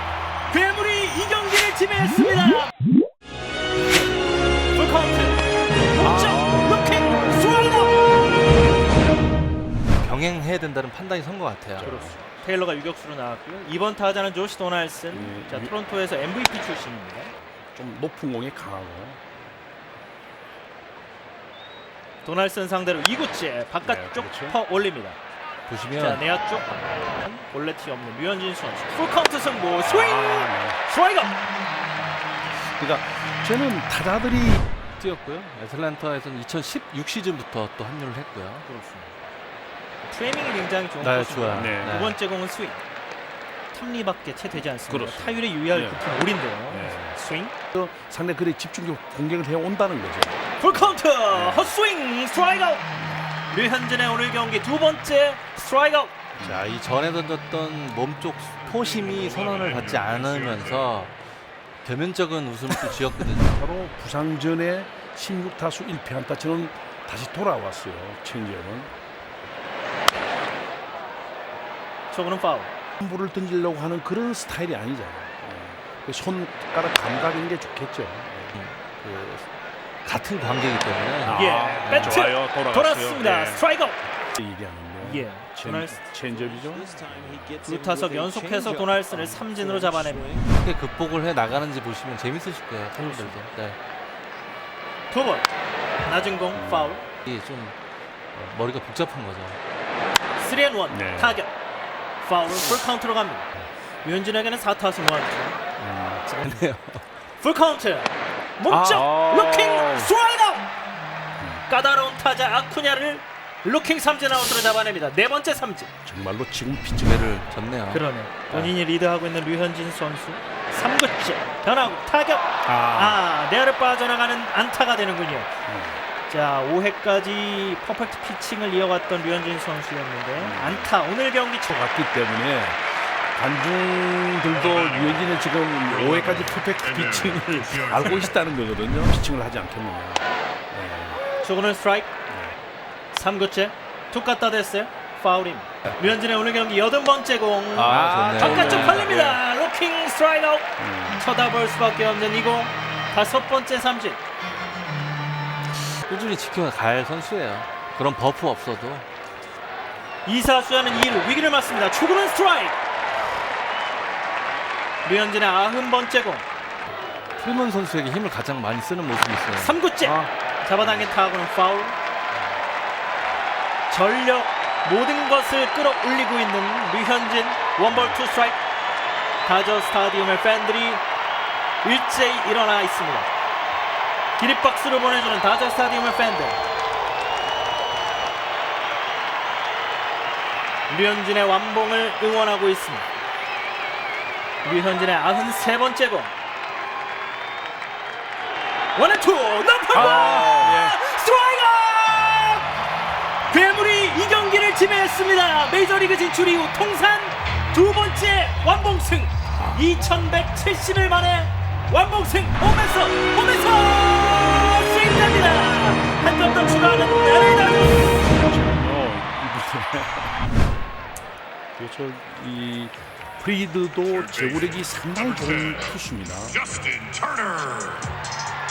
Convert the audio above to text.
된다는 판단이 선 것 같아요. 그렇습니다. 테일러가 유격수로 나왔고요. 이번 타자는 조시 도날슨. 예, 자 유- 토론토에서 MVP 출신입니다. 좀 높은 공에 강하고 도날슨 상대로 2구째 바깥쪽 네, 그렇죠. 퍼 올립니다. 보시면 자 내야 쪽 볼레티 없는 류현진 선수 풀카운트 승부 스윙 아, 네. 스트라이크 그러니까 저는 타자들이 뛰었고요. 애틀란타에서는 2016 시즌부터 또 합류를 했고요. 그렇습니다. 트레이닝이 굉장히 좋은 네. 좋아요. 네. 두 번째 공은 스윙. 탑리밖에 채 되지 않습니다. 타율에 유의할 네. 급한 올인데요. 네. 스윙. 또 상대 그래 집중력 공격을 해 온다는 거죠. 풀카운트 헛스윙 스트라이크 아웃. 류현진의 오늘 경기 두 번째 스트라이크 아웃. 자, 이 전에 던졌던 몸쪽 포심이 선언을 받지 않으면서 겸연쩍은 웃음을 또 지었거든요. 바로 부상 전에 16타수 1패 안타처럼 다시 돌아왔어요. 체인지업은 저거는 파울. 볼을 던지려고 하는 그런 스타일이 아니잖아요. 예. 그 손가락 감각인 게 좋겠죠. 예. 그 같은 관계이기 때문에 아, 예, 배트 좋아요. 돌아갔어요. 돌았습니다. 예. 스트라이크. 얘기하는데 예. 첸, 도날슨 체인지업이죠. 두 타석 연속해서 도날슨을 삼진으로 잡아냅니다. 어떻게 극복을 해 나가는지 보시면 재밌으실 거예요. 팬분들도. 네. 두 번. 낮은 공 파울. 이게 좀 어, 머리가 복잡한 거죠. 3앤 1 네. 타격. 파울은 풀카운트로 갑니다. 류현진에게는 4타수 무한투. 음, 네요. 풀카운트. 목적 아. 루킹 스트라이크. 까다로운 타자 아쿠냐를 루킹 삼진 아웃으로 잡아냅니다. 네 번째 삼진. 정말로 지금 기회를 졌네요. 그러네. 본인이 리드하고 있는 류현진 선수. 3구째 변화구 타격. 아, 아, 내야를 빠져나가는 안타가 되는군요. 음. 자, 5회까지 퍼펙트 피칭을 이어갔던 류현진 선수였는데 음. 안타 오늘 경기 초 갔기 때문에 관중들도 유현진의 지금 5회까지 퍼펙트 피칭을 알고 있다는 거거든요. 피칭을 하지 않겠느냐. 네. 저거는 스트라이크. 3구째 툭 갖다 댔어요. 파울입니다. 류현진의 오늘 경기 여덟 번째 공. 아, 좋네요. 바깥쪽 네. 팔립니다. 로킹 스트라이크 아웃. 음. 쳐다볼 수밖에 없는 이공. 다섯 번째 삼진. 꾸준히 지켜갈 선수예요. 그런 버프 없어도 2사수하는 2루 위기를 맞습니다. 초구는 스트라이크. 류현진의 아흔 번째 공. 풀먼 선수에게 힘을 가장 많이 쓰는 모습이 있어요. 3구째 아, 잡아당긴 타구는 파울 전력 모든 것을 끌어올리고 있는 류현진 원볼 투 스트라이크 다저 스타디움의 팬들이 일제히 일어나 있습니다 기립박수를 보내주는 다저 스타디움의 팬들. 류현진의 완봉을 응원하고 있습니다. 류현진의 93번째 공. 원앤투 공 아, 스트라이크! 괴물이 이 경기를 지배했습니다. 메이저리그 진출 이후 통산 두 번째 완봉승. 2170일 만에 완봉승. 홈에서 홈에서 세입됩니다. 한 점 더 추가하는 LA 다저스. 지금요, 이분은 그렇죠. 이 프리드도 제구력이 상당히 좋은 투수입니다.